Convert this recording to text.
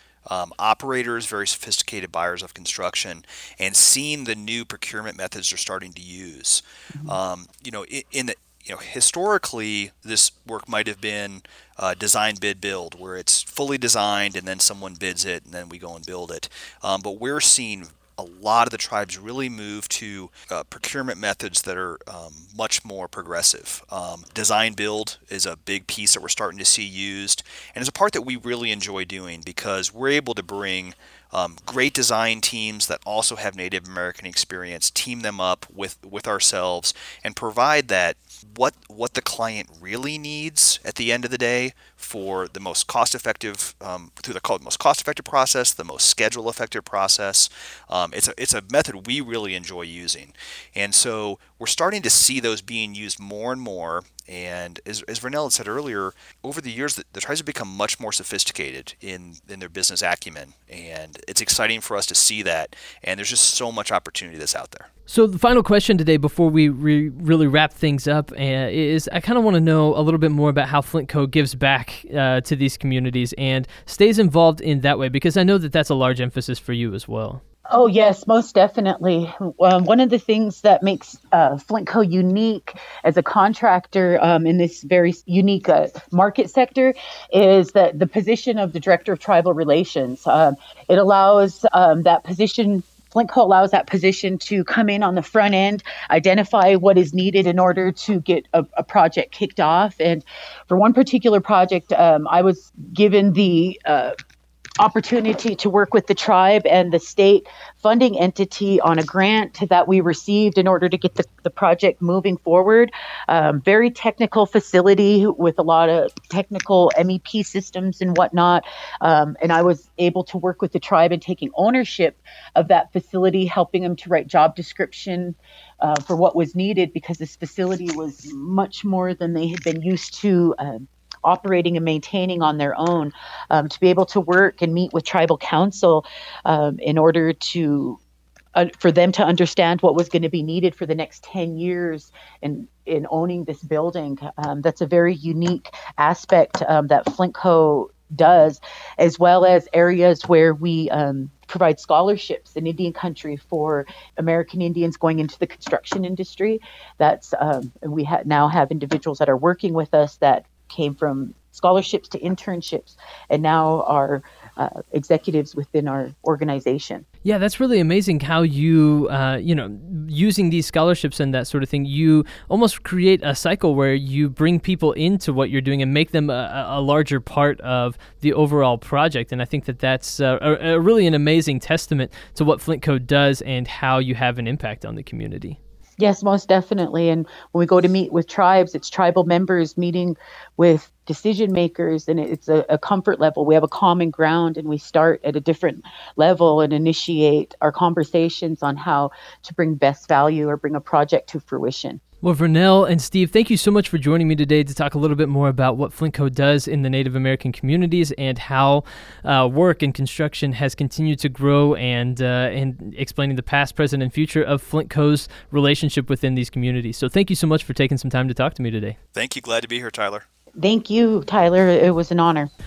um, operators, very sophisticated buyers of construction, and seeing the new procurement methods they're starting to use. Mm-hmm. Um, you know, in, in, the you know historically this work might have been uh, design bid build where it's fully designed and then someone bids it and then we go and build it um, but we're seeing a lot of the tribes really move to uh, procurement methods that are um, much more progressive. Um, design build is a big piece that we're starting to see used, and it's a part that we really enjoy doing because we're able to bring um, great design teams that also have Native American experience, team them up with with ourselves, and provide that what what the client really needs at the end of the day for the most cost effective um, through the most cost effective process, the most schedule effective process. Um, it's a it's a method we really enjoy using, and so we're starting to see those being used more and more. And as, as Vernell had said earlier, over the years, the, the tribes have become much more sophisticated in, in their business acumen. And it's exciting for us to see that. And there's just so much opportunity that's out there. So the final question today, before we re- really wrap things up, uh, is I kind of want to know a little bit more about how Flintco gives back uh, to these communities and stays involved in that way, because I know that that's a large emphasis for you as well. Oh, yes, most definitely. Um, one of the things that makes uh, Flintco unique as a contractor um, in this very unique uh, market sector is that the position of the Director of Tribal Relations. Um, it allows um, that position Flintco allows that position to come in on the front end, identify what is needed in order to get a, a project kicked off. And for one particular project, um, I was given the uh, opportunity to work with the tribe and the state funding entity on a grant that we received in order to get the, the project moving forward. Um, very technical facility with a lot of technical MEP systems and whatnot. Um, and I was able to work with the tribe in taking ownership of that facility, helping them to write job description. Uh, for what was needed because this facility was much more than they had been used to uh, operating and maintaining on their own, um, to be able to work and meet with tribal council um, in order to uh, for them to understand what was going to be needed for the next 10 years in, in owning this building. Um, that's a very unique aspect um, that Flintco does, as well as areas where we um, provide scholarships in Indian country for American Indians going into the construction industry. That's um, we ha- now have individuals that are working with us that came from scholarships to internships and now are uh, executives within our organization. Yeah, that's really amazing how you, uh, you know, using these scholarships and that sort of thing, you almost create a cycle where you bring people into what you're doing and make them a, a larger part of the overall project. And I think that that's uh, a, a really an amazing testament to what Flintco does and how you have an impact on the community. Yes, most definitely. And when we go to meet with tribes, it's tribal members meeting with decision makers, and it's a, a, comfort level. We have a common ground, and we start at a different level and initiate our conversations on how to bring best value or bring a project to fruition. Well, Vernell and Steve, thank you so much for joining me today to talk a little bit more about what Flintco does in the Native American communities and how uh, work and construction has continued to grow and uh, and explaining the past, present, and future of Flintco's relationship within these communities. So, thank you so much for taking some time to talk to me today. Thank you. Glad to be here, Tyler. Thank you, Tyler. It was an honor.